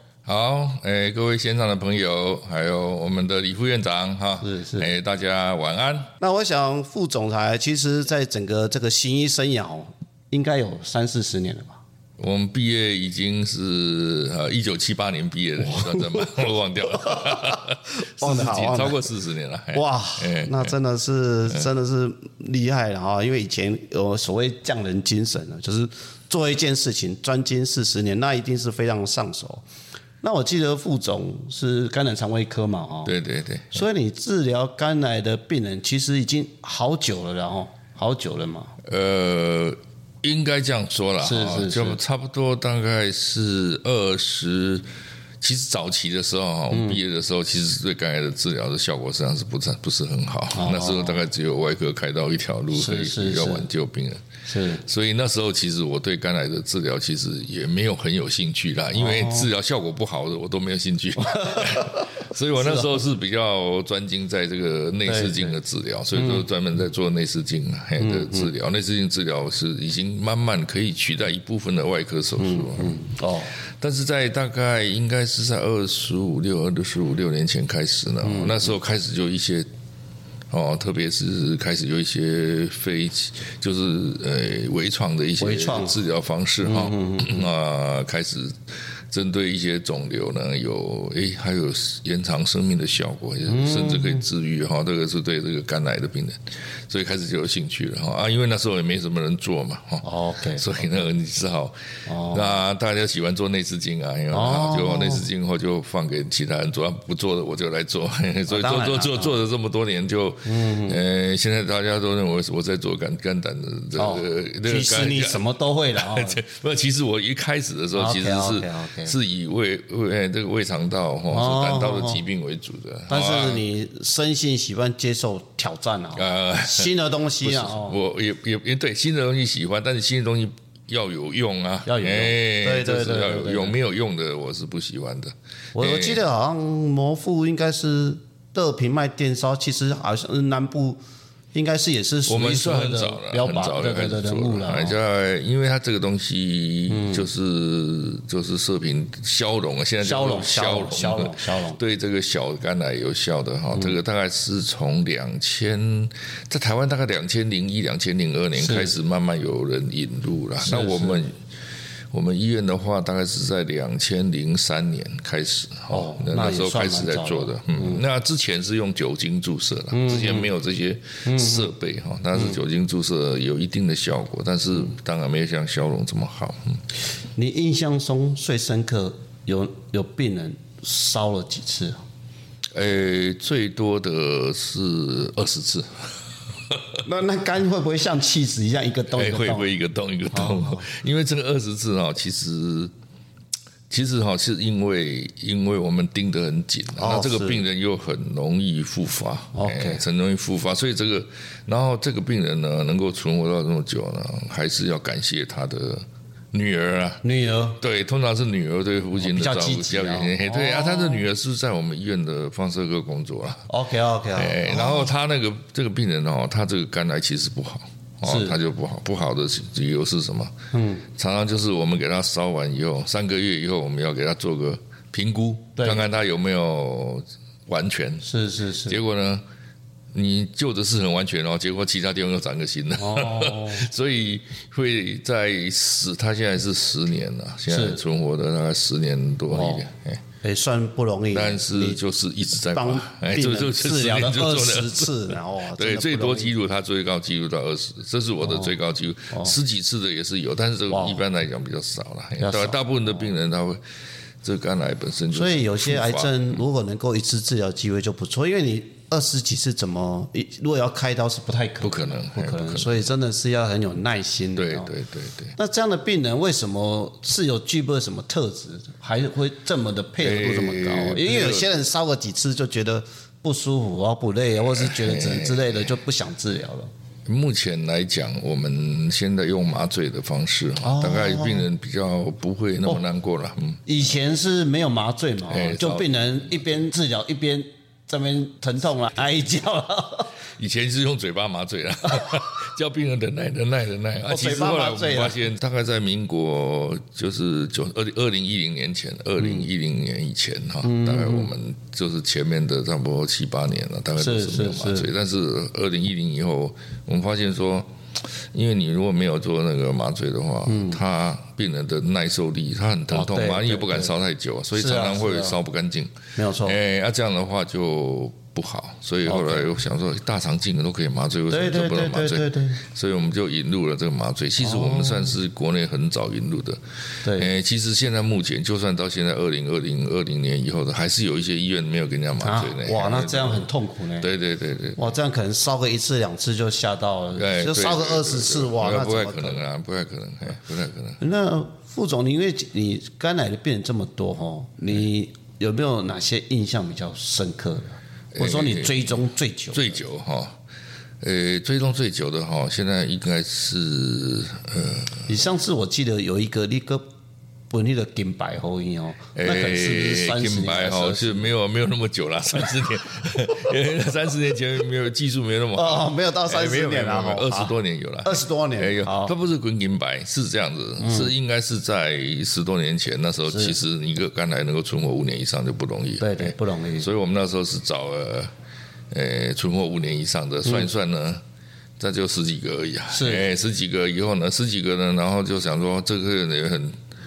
好，哎、各位线上的朋友，还有我们的李副院长哈，是是哎、大家晚安。那我想副总裁其实在整个这个行医生涯、哦、应该有三四十年了吧？我们毕业已经是呃一九七八年毕业的，你算算吧，我忘掉了， 忘得40好几忘得超好过四十年了。哎哇哎，那真的是真的是厉害了啊哈！因为以前有所谓匠人精神呢，就是做一件事情专精四十年，那一定是非常上手。那我记得副总是肝胆肠胃科嘛，哦，对对对，所以你治疗肝癌的病人其实已经好久了啦，然后好久了嘛，呃，应该这样说了，是哈是是就差不多大概是二十。其实早期的时候，哈，我嗯们毕业的时候，其实对肝癌的治疗的效果实际上是不是不是很好。那时候大概只有外科开刀一条路可以哦是是比较是挽救病人。是所以那时候其实我对肝癌的治疗其实也没有很有兴趣啦，因为治疗效果不好的我都没有兴趣，所以我那时候是比较专精在这个内视镜的治疗，所以说专门在做内视镜啊嘿的治疗。内视镜治疗是已经慢慢可以取代一部分的外科手术了，哦，但是在大概应该是在二十五六、二十五六年前开始呢，嗯那时候开始就一些。哦，特别是开始有一些非就是呃微创的一些微创嗯治疗方式哈，那、开始针对一些肿瘤呢，有诶还有延长生命的效果，嗯甚至可以治愈哈、这个是对这个肝癌的病人，所以开始就有兴趣了哈、啊，因为那时候也没什么人做嘛哈、 OK 所以哦呢，你只好，那大家喜欢做内视镜啊，因为哦就内视镜后就放给其他人做，啊不做的我就来做， 所啊以当做然嗯做啦做做了这么多年，就，呃，现在大家都认为我在做肝肝胆的这哦呃个，这其个实肝你什么都会 了哦，不，其实我一开始的时候 OK，哦其实是 OK，OK 是以胃胃呃这个胃肠道哦哈胆道的疾病为主的，但好是啊你生性喜欢接受挑战啊，哦呃，新的东西啊，哦。我也也也对新的东西喜欢，但是新的东西要有用啊，要有用哎对对这是对对要对有对用，对没有用的我是不喜欢的。我我记得好像魔父应该是乐平卖电烧，其实好像是南部应该是也是我属们于所算谓很早的了，标很靶早对就开对始对做人物了了，哦。在因为它这个东西就是就是射频消融啊，现在叫消做融消融嗯消融消融，对这个小肝癌有效的嗯哈，这个大概是从两千在台湾大概两千零一、两千零二年是开始慢慢有人引入了。那我们我们医院的话，大概是在两千零三年开始哦那那那也时候算开始蛮在早做的嗯的。嗯，那之前是用酒精注射了，之前没有这些设备哈，但是酒精注射有一定的效果，但是当然没有像消融这么好。嗯你印象中最深刻有有病人烧了几 次？呃，最多的是二十次，那那肝会不会像气质一样一个洞一哎，个哦会洞？会一个洞一个洞，因为这个二十次啊，其实。其实哈，是因为因为我们盯得很紧，哦那这是个病人又很容易复发 OK 哎很容易复发，所以这个，然后这个病人呢，能够存活到这么久呢，还是要感谢他的女儿啊，女儿对，通常是女儿对父亲比的较照顾积比极较啊有嘿对啊，哦他的女儿是在我们医院的放射科工作啊了。 OK OK 哎，啊，然后他那个这个病人哦，他这个肝癌其实不好，哦是，他就不好，不好的理由是什么？嗯，常常就是我们给他烧完以后，三个月以后，我们要给他做个评估，对看看他有没有完全。是是是，结果呢，你救的是很完全哦，结果其他地方又长个新的，哦 所以会在十，他现在是十年了，现在是存活的大概十年多一点，哎，也算不容易。但是你就是一直在帮拔，哎，病就人就治疗了就二做十了次，然后 对，最多记录他最高记录到二十，这是我的最高记录，十几次的也是有，但是这个哦哇一般来讲比较少较了。少大大部分的病人他会，这个肝癌本身就是所以有些癌嗯复发，症如果能够一次治疗机会就不错，因为你二十几次怎么一如果要开刀是不太可能，不可能不可哎不可能，能所以真的是要很有耐心的。对哦对对对。那这样的病人为什么是有具备什么特质，还会这么的配合度这么高？哎因为有些人烧个几次就觉得不舒服啊、不累啊，或是觉得怎之类的就不想治疗了。目前来讲，我们现在用麻醉的方式，哦大概病人比较不会那么难过了。嗯，以前是没有麻醉嘛，哎就早病人一边治疗一边这边疼痛了， 哀叫啊了。以前是用嘴巴麻醉啦， 叫病人忍耐、忍耐、忍耐。啊，哦其嘴实巴后来麻我醉们啦发现，大概在民国就是九二零二零一零年前，二零一零年以前哈，嗯大概我们就是前面的差不多七八年了，大概都是是没有麻是醉。但是二零一零以后，我们发现说。因为你如果没有做那个麻醉的话，他病人的耐受力，他很疼嗯哦痛对嘛，你也对不敢对烧太久，所以是常啊常是会啊烧不干净。没有错，哎，那、这样的话就不好，所以后来我想说，大肠镜都可以麻醉，为什对么就对不对能麻对对醉？对所以我们就引入了这个麻醉。其实我们算是国内很早引入的。哦哎、对，其实现在目前，就算到现在二零二零二零年以后的，还是有一些医院没有给人家麻啊醉呢。，哇，那这样很痛苦呢。对对对对。哇，这样可能烧个一次两次就吓到哎了，就烧个对对二十次，对对哇，那不怎太么可能啊，不太可能，哎，不太可能。那副总，你因为你肝癌的病人这么多哦，哎你有没有哪些印象比较深刻的？哎我说你追踪最久，醉酒哈，呃，追踪最久的哈，现在应该是你上次我记得有一个那个本地的金白喉音哦，那可能是不是三十哎金年白才哈是？是没有没有那么久了， 三 十年，因为三十年前没有技术没有那么好，哦，没有到哎三没十有没有年没了有没哦，有二十多年有了，二十多年，哎有，好嗯它不是滚银白，是这样子，是应该是在十多年前，那时候其实一个肝癌能够存活五年以上就不容易，哎对对，不容易，所以我们那时候是找了，呃，存活五年以上的，算一算呢，那就十几个而已啊。嗯是哎，十几个以后呢，十几个呢，然后就想说，这个人也很